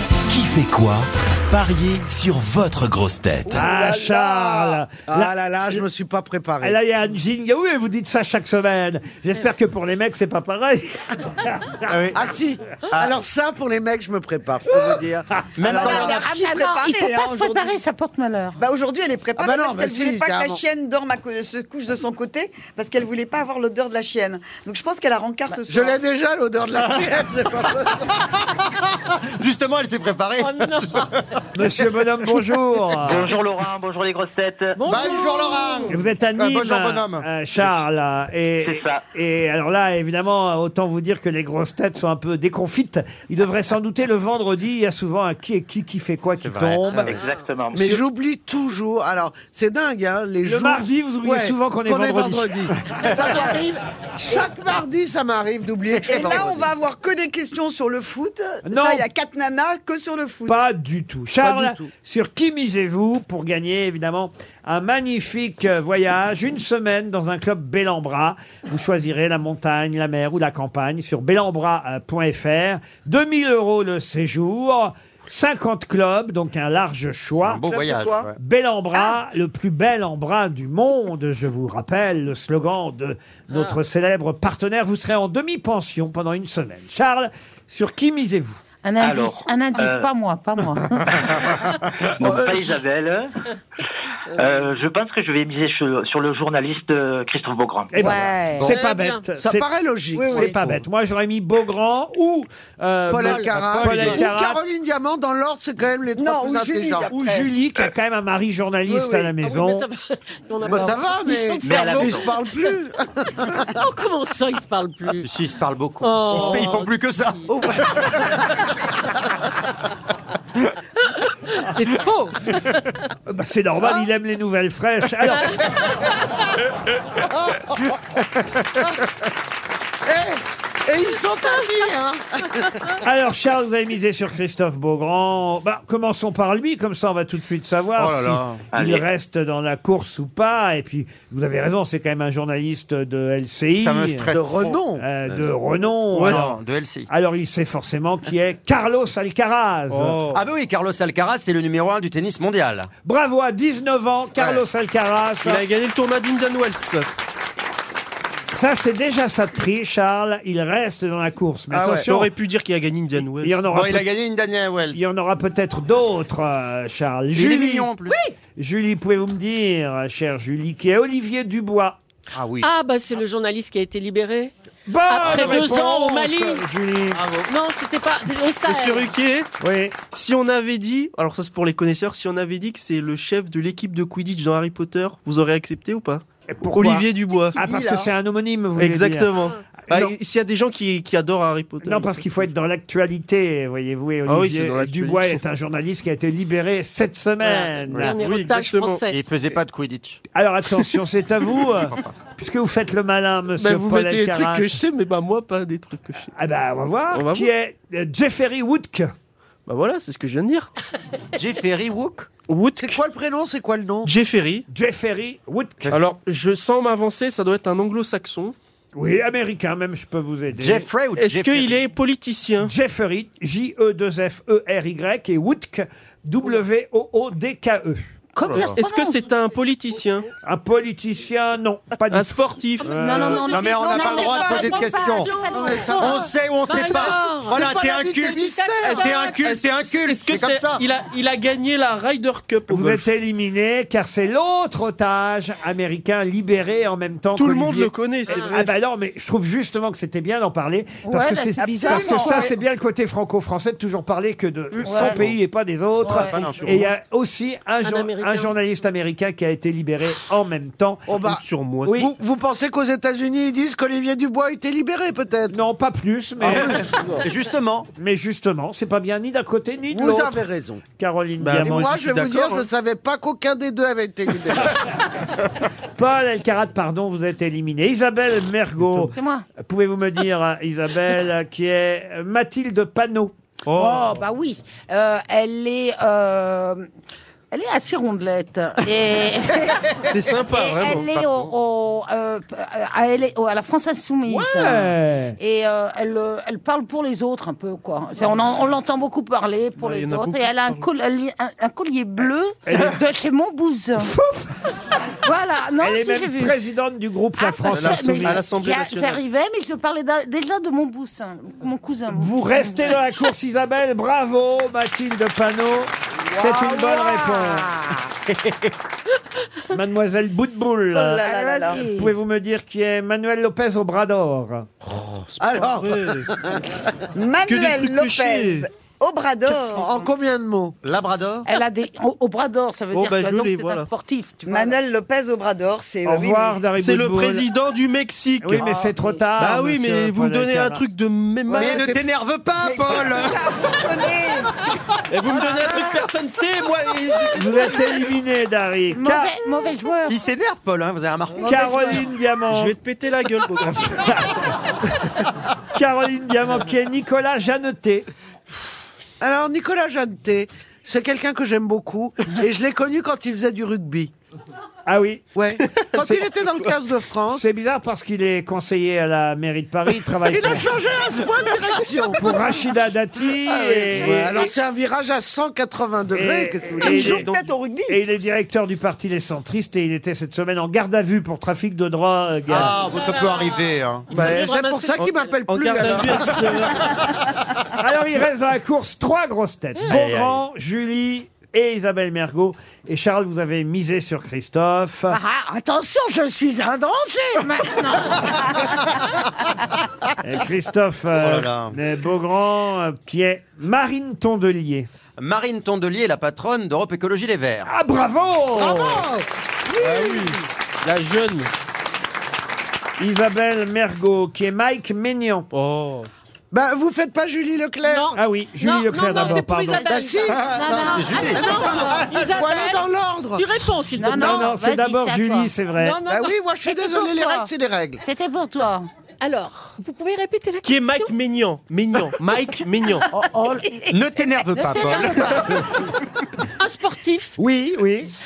Qui fait quoi Pariez sur votre grosse tête. Ah, Charles Ah là là, je me suis pas préparé. Là, il y a Anne Gignac. Oui, vous dites ça chaque semaine. J'espère que pour les mecs, c'est pas pareil. Ah si Alors ça, pour les mecs, je me prépare, je peux vous dire. Ah, Même Ah il faut pas se préparer, ça porte malheur. hein, Bah aujourd'hui, elle est préparée Ah bah non, parce qu'elle bah si, voulait pas que carrément. la chienne dorme à cou- se couche de son côté parce qu'elle voulait pas avoir l'odeur de la chienne. Donc je pense qu'elle a rencard ce Je soir. l'ai déjà, l'odeur de la fièvre. j'ai pas besoin. Justement, elle s'est préparée. Monsieur Bonhomme, bonjour. Bonjour Laurent, bonjour les grosses têtes. Ah, Bonjour Laurent. Vous êtes à Euh, Nîmes, bonjour, bonhomme. euh, Charles. euh, Et, C'est ça. et alors là, évidemment, autant vous dire que les grosses têtes sont un peu déconfites. Ils devraient s'en douter. Le vendredi, il y a souvent un qui est qui, qui fait quoi, qui tombe. Exactement. Mais j'oublie toujours. Alors, c'est dingue, hein, les jours. mardi, vous oubliez souvent qu'on est vendredi. vendredi. ça m'arrive. Chaque mardi, ça m'arrive d'oublier que Et c'est là, on vendredi. va avoir que des questions sur le foot. Non. Ça, il y a quatre nanas que sur le foot. Pas du tout. Charles, Pas du tout. sur qui misez-vous pour gagner évidemment un magnifique euh, voyage, une semaine dans un club Bellambra Vous choisirez la montagne, la mer ou la campagne sur bellambra.fr. 2000 euros le séjour, 50 clubs, donc un large C'est choix. un beau Club de voyage. quoi ouais. Bel embras, le plus bel embras du monde, je vous rappelle le slogan de notre célèbre partenaire. Vous serez en demi-pension pendant une semaine. Charles, sur qui misez-vous Un indice, Alors, un indice, euh, pas moi, pas moi. Donc, pas Isabelle. Euh, je pense que je vais miser sur, sur le journaliste euh, Christophe Beaugrand. Eh ben, Ouais. C'est pas Eh bien. bête. Ça C'est- paraît logique. Oui, C'est ça. pas bête. Moi, j'aurais mis Beaugrand ou euh, Paul Mo- Alcarat. Paul Ou Alcarat Caroline Diamant, dans l'ordre, c'est quand même les trois Non, plus ou Julie, intelligents. après. ou Julie, qui a quand même un mari journaliste Oui, oui. à la Ah oui, maison. mais ça va. On a Bah, pas- ça va, Ils mais, sont de Mais à la cerveau. ils se parlent plus. Oh, comment ça, ils se parlent plus Si, ils se parlent beaucoup. Oh. Ils se payent, ils font plus que ça. C'est faux Euh, bah, c'est normal, il aime les nouvelles fraîches. Alors, Eh, Et ils sont amis, hein. alors, Charles, vous avez misé sur Christophe Beaugrand. Bah, commençons par lui, comme ça on va tout de suite savoir Oh là là. s'il Allez. reste dans la course ou pas. Et puis, vous avez raison, c'est quand même un journaliste de LCI, Ça me stresse. De renom. euh, de renom. Ouais, alors, non, Oh, de LCI. alors, il sait forcément qui est Carlos Alcaraz. Ah bah oui, Carlos Alcaraz, c'est le numéro 1 du tennis mondial. Bravo à 19 ans, Carlos Alcaraz. gagné le tournoi d'Indian Wells. Ça, c'est déjà sa prix, Charles. Il reste dans la course. Mais Ah ouais. attention, pu dire qu'il a gagné Indian il y en aura, Bon, il a peut- gagné Indian Wells. il y en aura peut-être d'autres, euh, Charles. Il est mignon en plus. Julie, pouvez-vous me dire, chère Julie, qui est Olivier Dubois Ah oui. Ah, bah, c'est le journaliste qui a été libéré. Bonne Après deux réponse, ans au Mali. Julie. Non, c'était pas... Au Sahel. Monsieur Ruquier, Oui. si on avait dit, alors ça c'est pour les connaisseurs, si on avait dit que c'est le chef de l'équipe de Quidditch dans Harry Potter, vous aurez accepté ou pas Et pourquoi Olivier Dubois. Ah, parce que c'est un homonyme, vous voulez dire. Exactement. Ah, Non. il- S'il y a des gens qui, qui adorent Harry Potter. Non, parce qu'il faut être dans l'actualité, voyez-vous. Et Ah oui, Olivier c'est dans l'actualité. Dubois est un journaliste qui a été libéré cette semaine. Dernier Oui, otage exactement. français. Et il faisait pas de Quidditch. Alors attention, c'est à vous, euh, puisque vous faites le malin, monsieur Bah, vous Paul mettez des trucs Alcaraz. que je sais, mais bah moi pas des trucs que je sais. Ah bah, on va voir. On va qui voir. est euh, Jeffery Woodke Bah voilà, c'est ce que je viens de dire. Jeffery Wook. Wood, C'est quoi le prénom, c'est quoi le nom Jeffery. Jeffery Woodke. Alors, je sens m'avancer, ça doit être un anglo-saxon. Oui, américain même, je peux vous aider. Jeffrey ou Est-ce Jeffery qu'il est politicien Jeffery, E J-E-2-F-E-R-Y, et Woodke, W-O-O-D-K-E. Comme ça se Est-ce que prononce. c'est un politicien E. Un politicien, non, pas du Un tout. sportif Euh, Non, non, non, Non Ah, mais on n'a non, pas le c'est droit de pas- poser de non, pas- questions. non, pas de- On sait ou on sait Bah pas. non. Voilà, C'est pas t'es la un vie cul. des mystères. T'es un cul, t'es un cul. Est-ce que C'est comme c'est ça. il a il a gagné la Ryder Cup au Vous golf. êtes éliminé car c'est l'autre otage américain libéré en même temps Tout le qu'Olivier. monde le connaît, c'est Ah vrai. bah non, mais je trouve justement que c'était bien d'en parler parce Ouais, que bah, c'est c'est bizarre. parce que ça Ouais. c'est bien le côté franco-français de toujours parler que de son pays et pas des autres. Ouais. Et il y a aussi un, jour- Américain. un journaliste américain qui a été libéré en même temps. Oh bah, sur moi. Oui. vous, vous pensez qu'aux États-Unis, ils disent qu'Olivier Dubois était libéré, peut-être Non, pas plus, Ah. mais, Et Justement, mais justement, c'est pas bien ni d'un côté ni de Vous l'autre. avez raison. Caroline Bah, Et Diamant. moi, je je suis vais vous dire, d'accord, je hein. savais pas qu'aucun des deux avait été libéré. Paul Elkarat, pardon, vous êtes éliminé. Isabelle Mergot, C'est moi. pouvez-vous me dire, hein, Isabelle, qui est Mathilde Panot Oh, bah oui. Euh, elle est. euh, Elle est assez rondelette. Et... C'est sympa, Et vraiment. Elle est au, au, euh, à, elle est- au- à la France Insoumise. Ouais. Et euh, elle, euh, elle parle pour les autres un peu, quoi. C'est- On, en- on l'entend beaucoup parler pour Ouais, il y les en a autres. beaucoup Et elle a un, qui col- elle- un, un collier bleu de chez Montbouze. voilà, non, Elle est Ah, si, j'ai même vu. présidente du groupe La Ah, France parce que- mais Insoumise. À l'Assemblée j'y a- nationale. J'arrivais, mais je parlais d'a- déjà de mon boussin, mon cousin. Vous restez dans la course, Isabelle. Bravo, Mathilde Panot. C'est une bonne Ah. réponse. Mademoiselle Boutboul. Oh là là là là. Allez, vas-y. Pouvez-vous me dire qui est Manuel Lopez Obrador Alors, Manuel trucs clichés. Lopez, Obrador. en combien de mots Labrador. Elle a des au, au bras d'or, ça veut Oh, dire bah, que je donc l'ai, c'est voilà. un sportif. Tu vois. Manuel Lopez Obrador, c'est. Au oui, oui. revoir, Dari Eh C'est le Boutboul. président du Mexique. Oui, mais c'est trop tard. bah oui, monsieur mais vous me Paul donnez un Alcarat. truc de même. Mais ne t'énerve pas, Paul Tenez, Et vous me donnez un truc personne sait, moi. et- Vous êtes éliminé, Dari. Ca- Mauvais, mauvais joueur. Il s'énerve, Paul, hein, vous avez remarqué. Caroline Diamant. Je vais te péter la gueule, mon gars. Caroline Diamant qui est Nicolas Jeanneté. Alors, Nicolas Jeanneté, c'est quelqu'un que j'aime beaucoup et je l'ai connu quand il faisait du rugby. Ah oui. Ouais. Quand il était dans le 15 de Hein France, C'est bizarre parce qu'il est conseiller à la mairie de Paris. Il travaille il pour, a changé à ce point de direction. pour Rachida Dati. et, Ouais, alors, c'est un virage à 180 Et- degrés. qu'est-ce que vous et- voulez il et- joue donc- peut-être au rugby. et il est directeur du parti Les Centristes et il était cette semaine en garde à vue pour trafic de drogue. Ah, bon, ça peut arriver. Hein. Bah, faudrait C'est pour ramasser- ça qu'il m'appelle En plus. garde à alors. vue à 19h. Alors, il reste dans la course trois grosses têtes. Beaugrand, Julie et Isabelle Mergot. Et Charles, vous avez misé sur Christophe. Ah, attention, je suis un Oh. danger maintenant. Et Christophe Oh là là. euh, Beaugrand, euh, qui est Marine Tondelier. Marine Tondelier, la patronne d'Europe Écologie Les Verts. Ah, bravo, La jeune. Isabelle Mergot, qui est Mike Ménian. Oh. Bah, vous faites pas Julie Leclerc Non. Ah oui, Julie non, Leclerc non, non, d'abord, c'est pour pardon. Isabelle. Bah, si. non, non, Allez, non, Faut aller dans Isabelle, l'ordre. tu réponds, s'il te Non, plaît. Non, non, c'est vas-y, d'abord c'est à Julie, toi. c'est vrai. non, Bah oui, moi je suis Mais désolé, les pourquoi règles, c'est les règles. C'était pour toi. Alors, vous pouvez répéter la Qui est Mike Maignan. Maignan. Mike Maignan. Oh, oh, Ne t'énerve pas, Paul. Un sportif, Oui, oui.